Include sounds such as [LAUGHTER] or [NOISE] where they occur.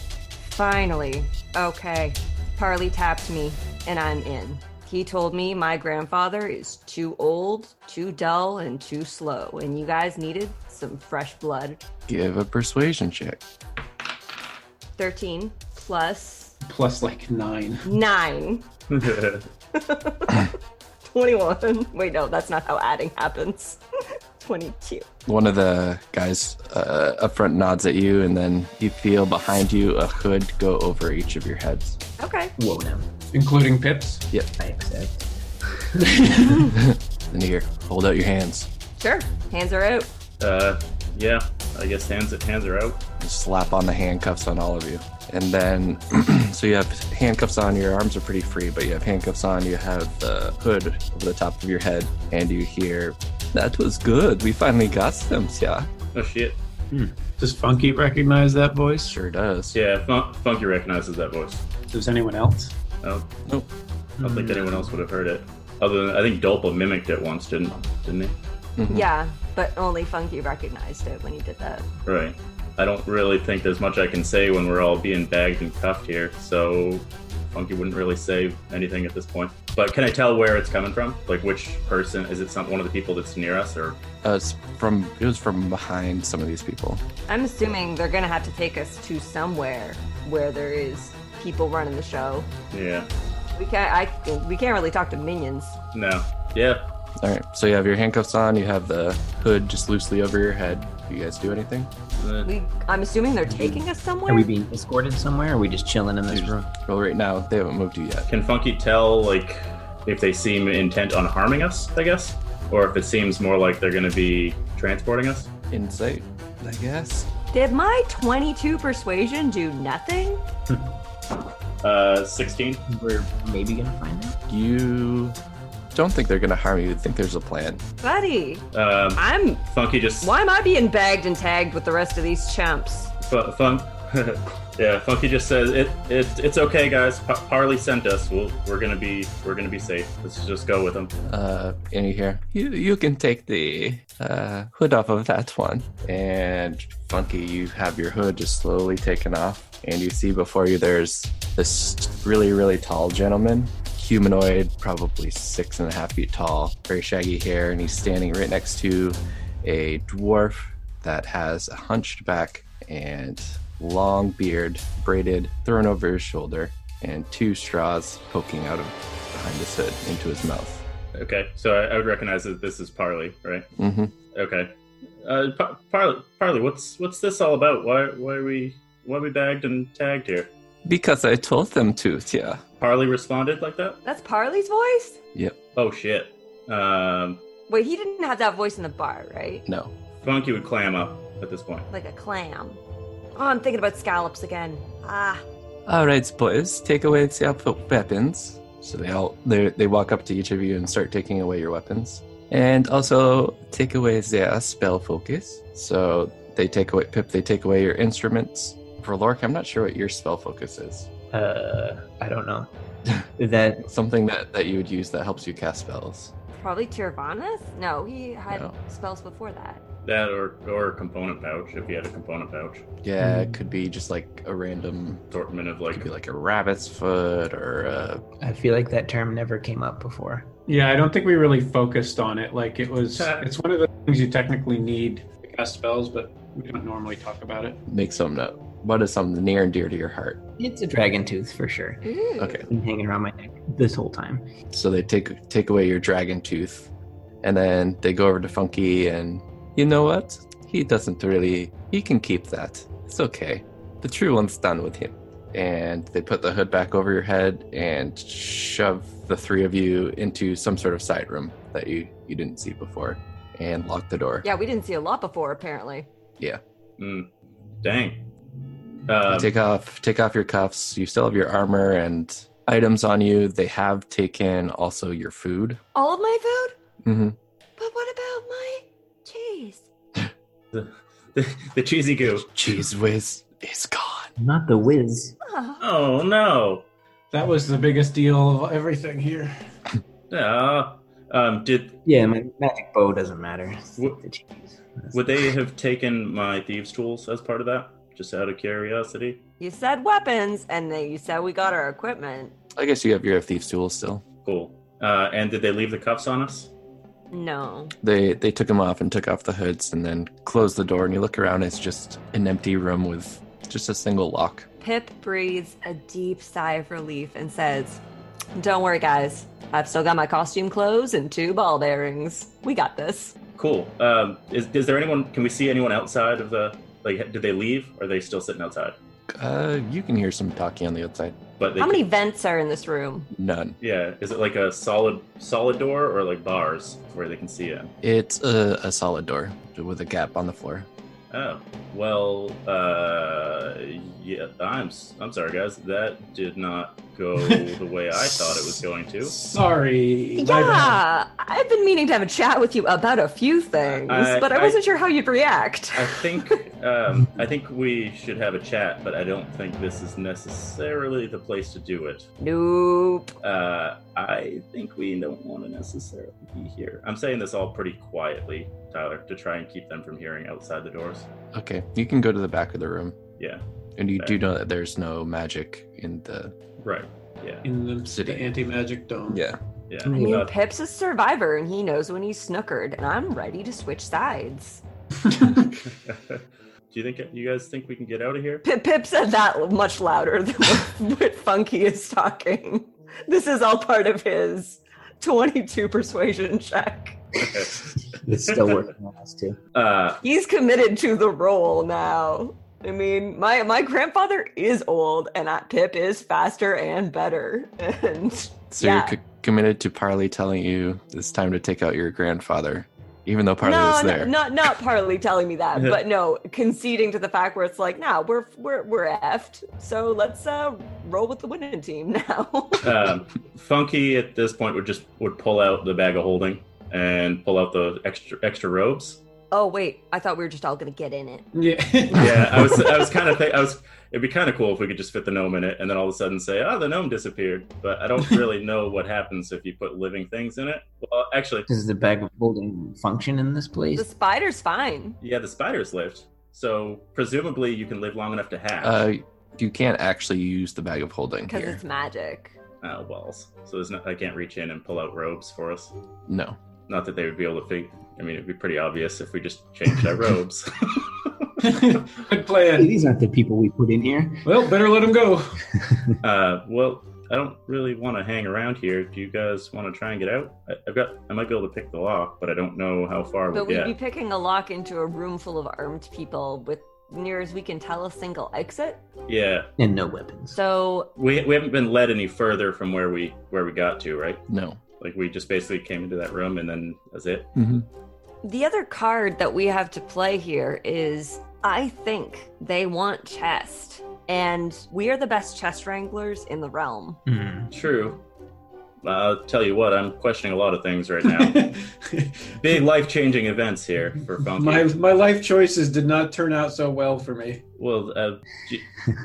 Finally, okay, Parley tapped me and I'm in. He told me my grandfather is too old, too dull, and too slow, and you guys needed some fresh blood. Give a persuasion check. 13 plus Plus like nine. 9. 21. Wait, no, that's not how adding happens. [LAUGHS] 22. One of the guys uh, up front nods at you, and then you feel behind you a hood go over each of your heads. Okay. Whoa now. Including pips? Yep. I accept. And you hear, hold out your hands. Sure. Hands are out. uh, yeah, I guess hands hands are out. and slap on the handcuffs on all of you. And then, [CLEARS THROAT] so you have handcuffs on, your arms are pretty free, but you have handcuffs on, you have the hood over the top of your head, and you hear, That was good. We finally got them, yeah. Oh shit. Does Funky recognize that voice? Sure does. Yeah, Fun- Funky recognizes that voice. Does anyone else? I don't, Nope. I don't think anyone else would have heard it. Other than I think Dolpa mimicked it once, didn't didn't he? Mhm. Yeah, but only Funky recognized it when he did that. Right. I don't really think there's much I can say when we're all being bagged and cuffed here, so Funky wouldn't really say anything at this point. But can I tell where it's coming from? Like which person? Is it some one of the people that's near us, or Uh, it's from, it was from behind some of these people. I'm assuming they're gonna have to take us to somewhere where there is people running the show. yeah, We can't. I we can't really talk to minions. no, yeah, All right. So you have your handcuffs on, you have the hood just loosely over your head. You guys do anything? Uh, We. I'm assuming they're taking us somewhere. Are we being escorted somewhere? Or are we just chilling in this room? Well, right now, they haven't moved you yet. Can Funky tell, like, if they seem intent on harming us, I guess? Or if it seems more like they're gonna be transporting us? Insight, I guess. Did my 22 persuasion do nothing? Uh, 16? We're maybe gonna find out. You don't think they're going to harm you. You think there's a plan. Buddy, Um, I'm. Funky just. Why am I being bagged and tagged with the rest of these chumps? Fu- fun- [LAUGHS] yeah, Funky just says, it, it, it's okay, guys. Pa- Parley sent us. We'll, we're gonna be, we're gonna be safe. Let's just go with him. uh, and you hear, you, you can take the uh, hood off of that one. And Funky, you have your hood just slowly taken off. And you see before you there's this really, really tall gentleman, humanoid, probably six and a half feet tall, very shaggy hair. And he's standing right next to a dwarf that has a hunched back and long beard, braided, thrown over his shoulder, and two straws poking out of behind his hood into his mouth. Okay, so I, I would recognize that this is Parley, right? Mm-hmm. Okay. Uh, pa- Parley, Parley, what's, what's this all about? Why, why are we, why are we bagged and tagged here? Because I told them to, yeah. Parley responded like that? That's Parley's voice. Oh shit. Um, Wait, he didn't have that voice in the bar, right? No. Funky would clam up at this point. Like a clam. Oh, I'm thinking about scallops again. Ah, All right, boys, take away the op- weapons. So they all they they walk up to each of you and start taking away your weapons, and also take away their spell focus. So they take away Pip. They take away your instruments. For Lork, I'm not sure what your spell focus is. Uh, I don't know. [LAUGHS] that Something that that you would use that helps you cast spells. probably Tirvanas? No, he had No. spells before that. That or or a component pouch if you had a component pouch. Yeah, it could be just like a random. Assortment of It like could be like a rabbit's foot or uh, a I feel like that term never came up before. Yeah, I don't think we really focused on it. Like it was, it's one of the things you technically need to cast spells, but we don't normally talk about it. make something up. What is something near and dear to your heart? It's a dragon tooth for sure. Ooh. Okay. Been hanging around my neck this whole time. So they take take away your dragon tooth, and then they go over to Funky, and you know what? He doesn't really. He can keep that. It's okay. The true one's done with him. And they put the hood back over your head and shove the three of you into some sort of side room that you you didn't see before, and lock the door. Yeah, we didn't see a lot before, apparently. mm, dang. You Um, take off take off your cuffs. You still have your armor and items on you. They have taken also your food. All of my food? Mm-hmm. But what about my cheese? The, the cheesy goo. Cheese whiz is gone. Not the whiz. Oh, Oh no. That was the biggest deal of everything here. No. Um, did Yeah, my magic bow doesn't matter. It's Wh- the cheese. would they have taken my thieves' tools as part of that? Just out of curiosity. you said weapons, and then you said we got our equipment. I guess you have your thieves tool still. Cool. Uh, and did they leave the cuffs on us? No. They they took them off and took off the hoods and then closed the door and you look around. It's just an empty room with just a single lock. Pip breathes a deep sigh of relief and says, Don't worry, guys. I've still got my costume clothes and two ball bearings. We got this. Cool. Um, is, is there anyone? Can we see anyone outside of the? Like, did they leave? Or are they still sitting outside? Uh, you can hear some talking on the outside. But they How can- many vents are in this room? None. Yeah, is it like a solid solid door or like bars where they can see in? It's a, a solid door with a gap on the floor. Oh, well, uh, yeah, I'm s- I'm sorry, guys. That did not go the way I thought it was going to. Sorry. my bad. Yeah, I've been meaning to have a chat with you about a few things, I- but I I- wasn't sure how you'd react. I think um, I think we should have a chat, but I don't think this is necessarily the place to do it. nope. Uh, I think we don't want to necessarily be here. I'm saying this all pretty quietly, Tyler, to try and keep them from hearing outside the doors. Okay, you can go to the back of the room, Yeah, and you do Okay. know that there's no magic in the right. Yeah, In the, City. the anti magic dome. yeah. I mean, Uh, Pip's a survivor and he knows when he's snookered, and I'm ready to switch sides. [LAUGHS] Do you think you guys think we can get out of here? Pip, Pip said that much louder than [LAUGHS] what, what Funky is talking. This is all part of his 22 persuasion check. It's still working on us too. uh, He's committed to the role now. I mean, my, my grandfather is old, and I, Pip is faster and better. [LAUGHS] And So Yeah. you're c- committed to Parley telling you it's time to take out your grandfather, even though Parley was no, there. No, not not Parley telling me that, but no, conceding to the fact where it's like, nah, we're we're we're effed. So let's uh roll with the winning team [LAUGHS] now. um, Funky at this point would just would pull out the bag of holding and pull out the extra extra robes. oh wait, I thought we were just all gonna get in it. Yeah. Yeah, I was I was kind of think I was it'd be kind of cool if we could just fit the gnome in it and then all of a sudden say, oh, the gnome disappeared. But I don't really know what happens if you put living things in it. Well, actually, Does the bag of holding function in this The place? spider's fine. yeah, the spiders lived, so presumably you can live long enough to hatch. Uh, you can't actually use the bag of holding Because here. it's magic. oh balls! So there's no, I can't reach in and pull out robes for us. No. Not that they would be able to fig I mean, it'd be pretty obvious if we just changed our robes. [LAUGHS] [LAUGHS] Good plan. These aren't the people we put in here. Well, better let him go. Uh, well, I don't really want to hang around here. Do you guys want to try and get out? I, I've got. I might be able to pick the lock, but I don't know how far we'll But we'd get. be picking a lock into a room full of armed people with near as we can tell a single exit. Yeah, And no weapons. So we we haven't been led any further from where we where we got to, right? No. Like we just basically came into that room and then that's it. The other card that we have to play here is I think they want chest. And we are the best chest wranglers in the realm. Hmm. True. I'll tell you what, I'm questioning a lot of things right now. [LAUGHS] Big life changing events here for Funky. my my life choices did not turn out so well for me. Well, uh, j-